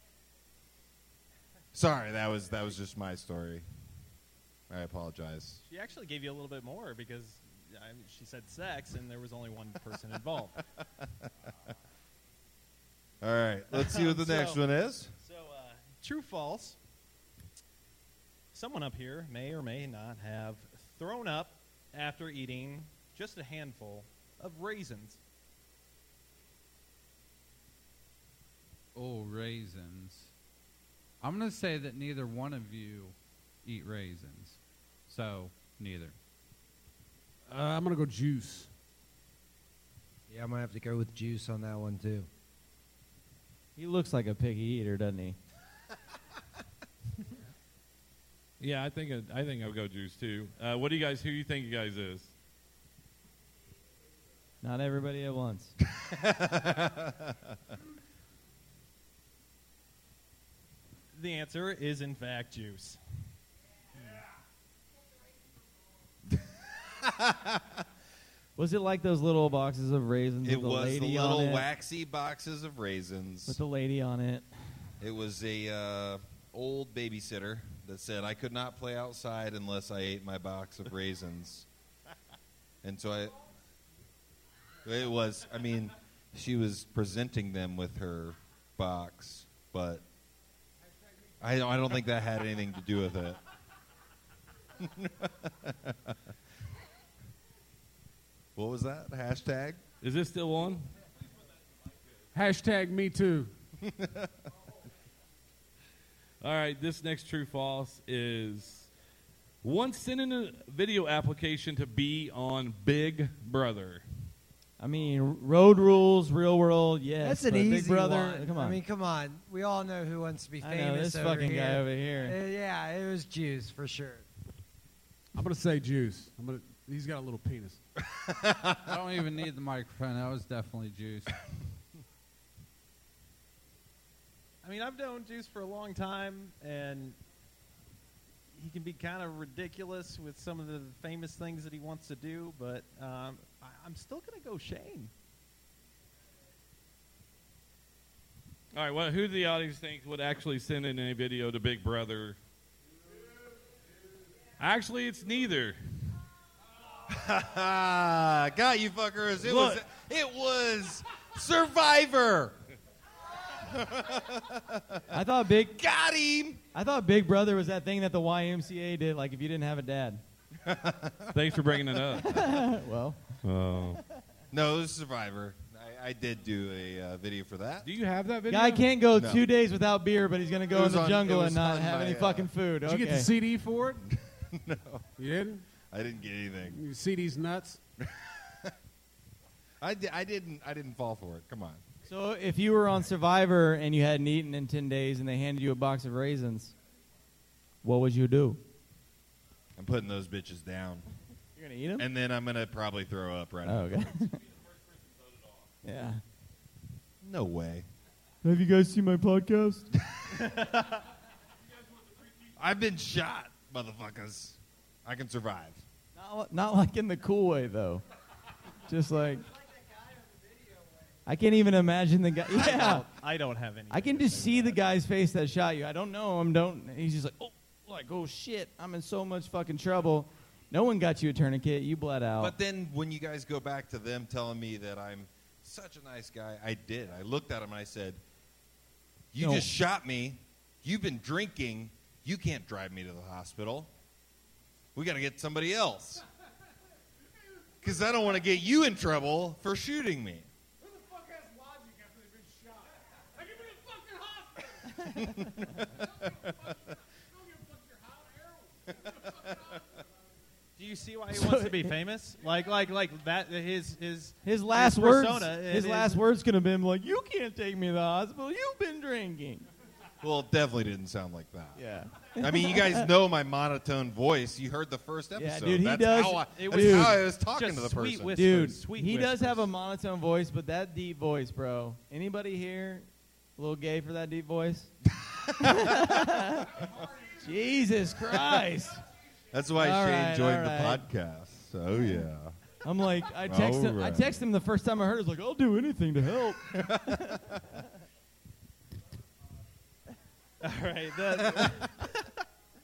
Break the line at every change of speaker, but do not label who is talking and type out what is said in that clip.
Sorry, that was that was just my story. I apologize.
She actually gave you a little bit more because I mean, she said sex, and there was only one person involved.
All right, let's see what the
So-
next one is.
So, uh, true false. Someone up here may or may not have thrown up after eating just a handful of raisins.
Oh, raisins. I'm going to say that neither one of you eat raisins. So, neither.
Uh, I'm gonna go juice.
Yeah, I'm gonna have to go with juice on that one too.
he looks like a picky eater, doesn't he?
Yeah, I think I think I'll go juice too. Uh, what do you guys? Who you think you guys is?
Not everybody at once.
The answer is, in fact, juice.
Was it like those little boxes of raisins
It
with the
was the
lady on
little
it?
waxy boxes of raisins.
With the lady on it.
It was a uh, old babysitter that said I could not play outside unless I ate my box of raisins, and so I. It was. I mean, she was presenting them with her box, but I don't, I don't think that had anything to do with it. what was that hashtag?
Is this still on?
Hashtag me too.
All right, this next true false is once sending a video application to be on Big Brother.
I mean, road rules, real world. Yes,
That's an
but
easy
Big Brother.
one.
Come on.
I mean, come on. We all know who wants to be
I know,
famous
this
over
fucking
here.
guy over here.
Uh, yeah, it was juice for sure.
I'm gonna say juice. I'm gonna. He's got a little penis.
I don't even need the microphone. That was definitely juice.
I mean, I've known Juice for a long time, and he can be kind of ridiculous with some of the famous things that he wants to do, but um, I, I'm still going to go Shane.
All right, well, who do the audience think would actually send in a video to Big Brother? Actually, it's neither.
Got you, fuckers! It was
Look.
it was Survivor.
I thought Big
Got him.
I thought Big Brother was that thing that the YMCA did. Like if you didn't have a dad.
Thanks for bringing it up.
well,
Oh.
No, it was Survivor. I, I did do a uh, video for that.
Do you have that
guy can't go
No.
two days without beer, but he's gonna
It
go in
was
the
on-
jungle
it
and
was
not
on
have
my,
any
uh,
fucking food.
Did you get
Okay.
the CD for it?
no,
You didn't.
I didn't get anything.
Your CD's nuts.
I, di- I didn't. I didn't fall for it. Come on.
So if you were on Survivor and you hadn't eaten in ten days and they handed you a box of raisins, what would you do?
I'm putting those bitches down.
You're gonna eat them,
and then I'm gonna probably throw up right
Oh,
now.
okay. yeah.
No way.
Have you guys seen my podcast?
I've been shot, motherfuckers. I can survive.
Not, not like in the cool way though. Just like I can't even imagine the guy. Yeah,
I don't have any.
I can just see the guy's face that shot you. I don't know him. Don't. He's just like, oh, like oh shit, I'm in so much fucking trouble. No one got you a tourniquet. You bled out.
But then when you guys go back to them telling me that I'm such a nice guy, I did. I looked at him and I said, You
No.
just shot me. You've been drinking. You can't drive me to the hospital. We got to get somebody else. Because I don't want to get you in trouble for shooting me.
Do you see why he wants to be famous? Like, like, like that. His his
His last words.
persona and
His last words could have been like, "You can't take me to the hospital. You've been drinking."
Well, it definitely didn't sound like that.
Yeah.
I mean, you guys know my monotone voice. You heard the first episode.
Yeah, dude, he
that's
does.
How I,
it
that's how I was talking to the person.
dude. he does have a monotone voice, but that deep voice, bro. Anybody here a little gay for that deep voice? Jesus Christ!
That's why
All
Shane
right,
joined
all right.
the podcast. So yeah.
I'm like, I text him. I
Alright.
text him the first time I heard. it, I was like, I'll do anything to help.
All right. The,